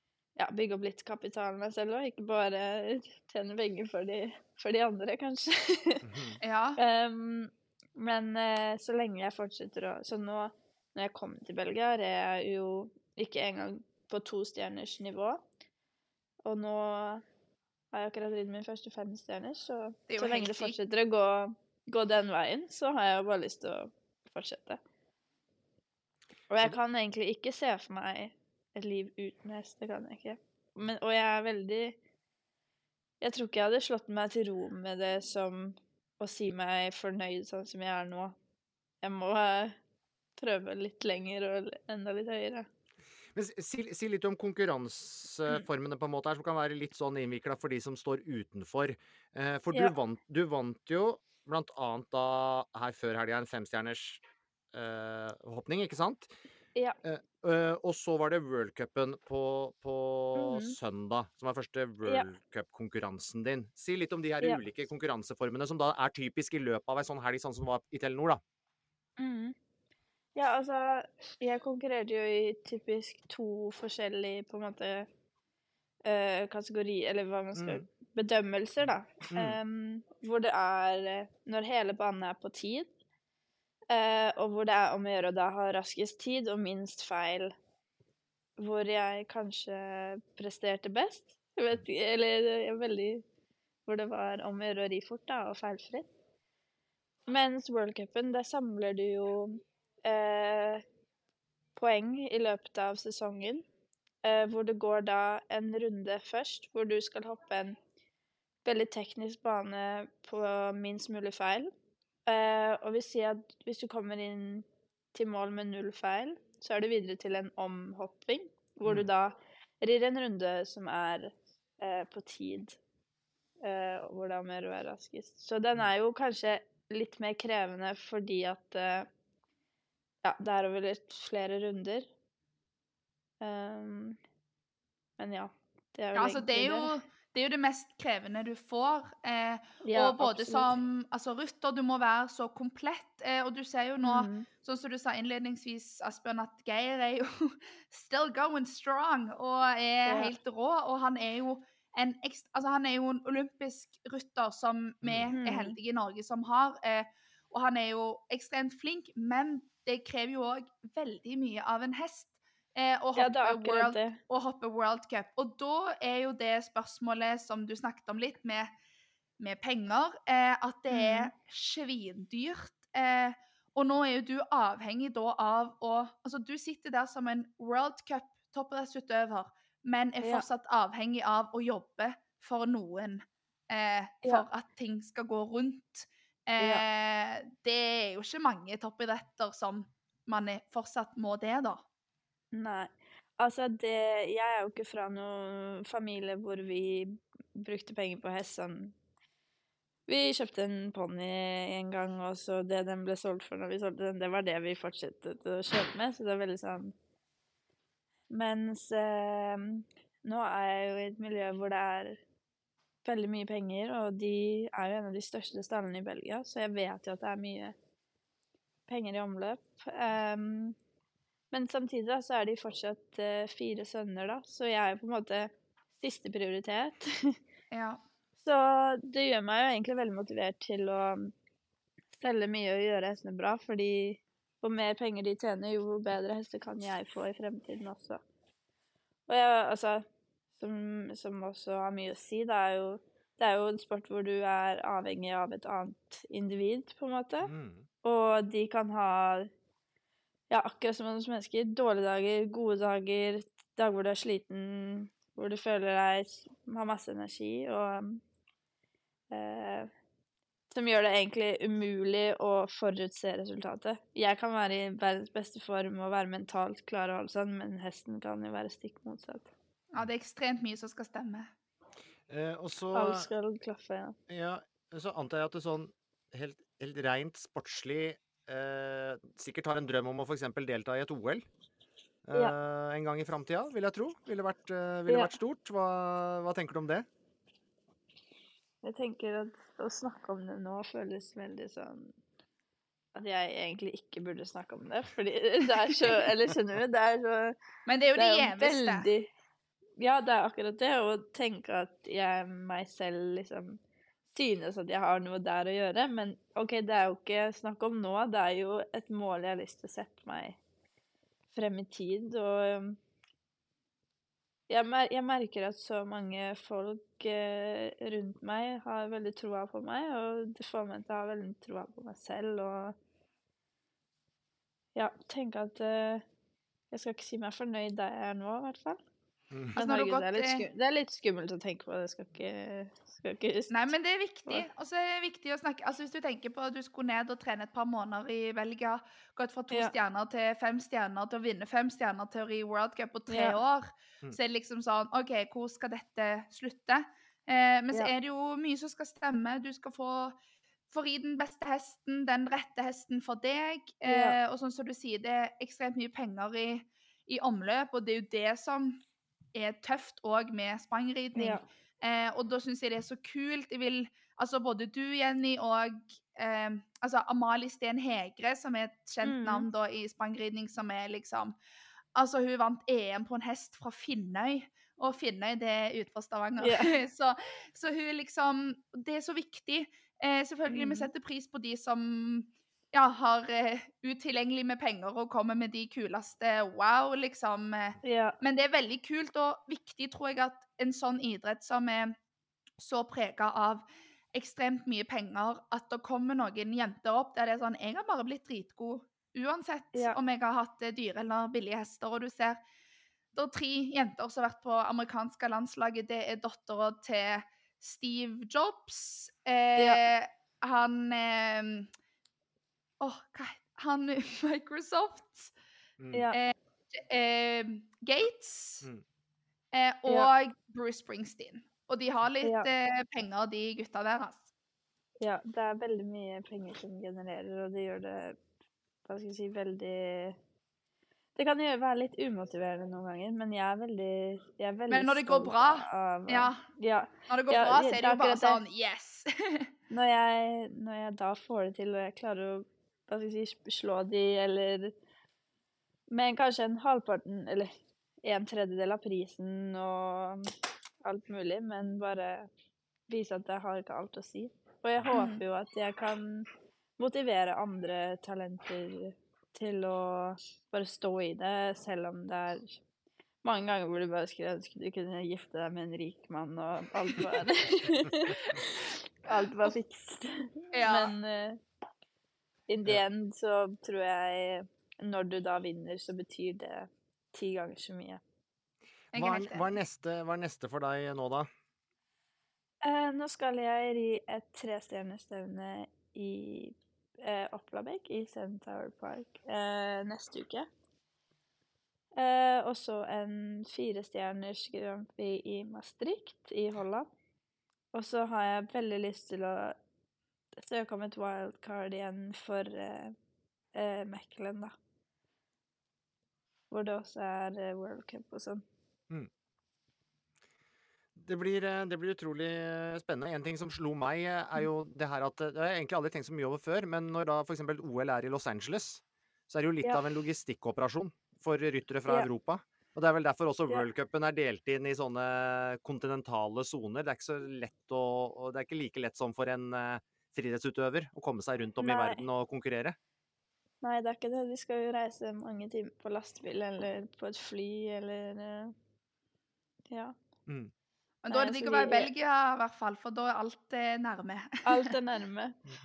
ja, bygge opp litt kapital meg selv òg, ikke bare tjene penger for de, for de andre, kanskje. Mhm. Ja. um, men uh, så lenge jeg fortsetter å Så nå når jeg kom til Belgia, er jeg jo ikke engang på tostjerners nivå. Og nå har jeg akkurat ridd min første femstjerners, så så lenge det fortsetter å gå, gå den veien, så har jeg jo bare lyst til å fortsette. Og jeg kan egentlig ikke se for meg et liv uten hest. Det kan jeg ikke. Men, og jeg er veldig Jeg tror ikke jeg hadde slått meg til ro med det som å si meg fornøyd sånn som jeg er nå. Jeg må eh, prøve litt lenger og enda litt høyere. Men si, si litt om konkurranseformene på en måte her, som kan være litt sånn innvikla for de som står utenfor. Eh, for du, Ja. vant, du vant jo blant annet da her før helga en femstjerners eh, hoppning, ikke sant? Ja. Eh, og så var det worldcupen på, på Mhm. søndag, som var første worldcup-konkurransen din. Si litt om de her Ja. ulike konkurranseformene som da er typisk i løpet av ei sånn helg, sånn som var i Telenor, da. Mm. Ja, altså Jeg konkurrerte jo i typisk to forskjellige på en måte uh, kategori Eller hva man skal Mm. Bedømmelser, da. Mm. Em, hvor det er Når hele banen er på tid, og hvor det er om å gjøre å da ha raskest tid og minst feil. Hvor jeg kanskje presterte best. Jeg vet ikke Eller jeg veldig Hvor det var om å gjøre å ri fort da, og feilfritt. Mens worldcupen, der samler du jo eh, poeng i løpet av sesongen. Eh, hvor det går da en runde først, hvor du skal hoppe en veldig teknisk bane på minst mulig feil. Eh, og vil si at hvis du kommer inn til mål med null feil, så er du videre til en omhopping, hvor du Mm. da rir en runde som er uh, på tid. Uh, og hvor det er om å være raskest. Så den er jo kanskje litt mer krevende fordi at Ja, det er over litt flere runder. Um, men ja. Det er vel Ja, altså, det, er jo, det er jo det mest krevende du får. Eh, Ja, og både absolutt. som altså, rutter, du må være så komplett. Eh, og du ser jo nå, mm. sånn som du sa innledningsvis, Asbjørn, at Geir er jo still going strong og er Ja. helt rå. Og han er jo en, altså, han er jo en olympisk rutter som vi mm. er heldige i Norge som har. Eh, og han er jo ekstremt flink, men det krever jo òg veldig mye av en hest. Eh, Ja, er hoppe akkurat world og hoppe World Cup. Og da er jo det spørsmålet som du snakket om litt, med, med penger, eh, at det er svindyrt. Eh, og nå er jo du avhengig da av å Altså, du sitter der som en World Cup-toppidrettsutøver, men er Ja. fortsatt avhengig av å jobbe for noen. Eh, for Ja. at ting skal gå rundt. Eh, Det er jo ikke mange toppidretter som man fortsatt må det, da. Nei. Altså, det Jeg er jo ikke fra noen familie hvor vi brukte penger på hest sånn Vi kjøpte en ponni en gang, og så det den ble solgt for når vi solgte den, det var det vi fortsatte å kjøpe med, så det er veldig sånn Mens eh, nå er jeg jo i et miljø hvor det er veldig mye penger, og de er jo en av de største stallene i Belgia, så jeg vet jo at det er mye penger i omløp. Ehm, men samtidig da, så er de fortsatt uh, fire sønner, da, så jeg er på en måte siste prioritet. Ja. så det gjør meg jo egentlig veldig motivert til å selge mye og gjøre hestene bra, fordi jo mer penger de tjener, jo bedre hester kan jeg få i fremtiden også. Og jeg, altså, som, som også har mye å si, det er jo det er jo en sport hvor du er avhengig av et annet individ, på en måte. Mm. Og de kan ha, ja, akkurat som hos mennesker, dårlige dager, gode dager, dager hvor du er sliten, hvor du føler deg har masse energi, og eh, som gjør det egentlig umulig å forutse resultatet. Jeg kan være i verdens beste form og være mentalt klar og alt sånt, men hesten kan jo være stikk motsatt. ja, det er ekstremt mye som skal stemme. Eh, og så Alt skal klaffe, ja. Ja, så antar jeg at du sånn helt, helt rent sportslig eh, sikkert har en drøm om å f.eks. delta i et OL? eh, en gang i framtida, vil jeg tro. Ville vært, eh, ville Ja. vært stort. Hva, hva tenker du om det? Jeg tenker at å snakke om det nå føles veldig sånn At jeg egentlig ikke burde snakke om det, fordi det er så Eller skjønner du? Det er så Men det er jo det, det gjeveste. Ja, det er akkurat det. Å tenke at jeg meg selv liksom synes at jeg har noe der å gjøre. Men OK, det er jo ikke snakk om nå. Det er jo et mål jeg har lyst til å sette meg frem i tid. Og um, jeg, mer jeg merker at så mange folk eh, rundt meg har veldig troa på meg, og det får meg til å ha veldig troa på meg selv. Og ja, tenke at eh, jeg skal ikke si meg fornøyd der jeg er nå, i hvert fall. Mm. Altså, når du det, er litt eh, skum, det er litt skummelt å tenke på. Det skal ikke, skal ikke Nei, men det er viktig. Også er det viktig å snakke Altså Hvis du tenker på at du skulle ned og trene et par måneder i Belgia, gått fra to Ja. stjerner til fem stjerner, til å vinne fem stjerner, til å ri World Cup på tre Ja. år, Mm. så er det liksom sånn OK, hvor skal dette slutte? Eh, men så Ja. er det jo mye som skal stemme. Du skal få få ri den beste hesten, den rette hesten for deg. Eh, Ja. og sånn som du sier, det er ekstremt mye penger i, i omløp, og det er jo det som er tøft òg med spangridning. Ja. Eh, og da syns jeg det er så kult. Jeg vil, altså Både du, Jenny, og eh, altså Amalie Steen Hegre, som er et kjent mm. navn da i spangridning, som er liksom Altså, hun vant EM på en hest fra Finnøy. Og Finnøy, det er utenfor Stavanger. Yeah. så, så hun liksom Det er så viktig. Eh, selvfølgelig, vi Mhm. setter pris på de som ja, har uh, utilgjengelig med penger og kommer med de kuleste wow, liksom. Eh, Ja. men det er veldig kult og viktig, tror jeg, at en sånn idrett som er så prega av ekstremt mye penger, at det kommer noen jenter opp der det er sånn Jeg har bare blitt dritgod uansett Ja. om jeg har hatt eh, dyre eller billige hester. Og du ser det er tre jenter som har vært på amerikanske landslaget. Det er dattera til Steve Jobs. Eh, Ja. Han eh, Hva han? Microsoft Mm. eh, eh, Gates Mm. eh, og Bruce Springsteen. Og de har litt Ja. eh, penger, de gutta der, altså. ja. Det er veldig mye penger som genererer, og det gjør det Hva skal jeg si Veldig Det kan jo være litt umotiverende noen ganger, men jeg er veldig, jeg er veldig Men når det går bra, av, Ja. ja. Når det går Ja, bra, så er det jo bare sånn Yes! Når jeg, når jeg da får det til, og jeg klarer å hva skal jeg si, slå de, eller med kanskje en halvparten, eller en tredjedel av prisen og alt mulig, men bare vise at jeg har ikke alt å si. Og jeg håper jo at jeg kan motivere andre talenter til å bare stå i det, selv om det er mange ganger hvor du bare skulle ønske du kunne gifte deg med en rik mann, og alt var Alt var fikst. Ja. Men uh, in the Ja. end så tror jeg når du da vinner, så betyr det ti ganger så mye. Hva er hva, er neste, hva er neste for deg nå, da? Eh, nå skal jeg ri et trestjernestevne i eh, Opplabekk, i Centaur Park eh, neste uke. Eh, og så en firestjerners Grand Prix i Maastricht i Holland. Og så har jeg veldig lyst til å søke om et wildcard igjen for uh, Mechelen, da. Hvor det også er uh, World Cup og sånn. Det blir, eh, det blir utrolig eh, spennende. En ting som slo meg, eh, er jo det her at eh, Det har jeg egentlig aldri tenkt så mye over før, men når da f.eks. OL er i Los Angeles, så er det jo litt Ja. av en logistikkoperasjon for ryttere fra Ja. Europa. Og det er vel derfor også worldcupen er delt inn i sånne kontinentale soner. Det er ikke så lett å Det er ikke like lett som for en eh, friidrettsutøver å komme seg rundt om i verden og konkurrere. Nei, det er ikke det. De skal jo reise mange timer på lastebil eller på et fly eller eh, Ja. Mm. Men da er det digg å være i Belgia, i hvert fall, for da er alt eh, nærme. Alt er nærme.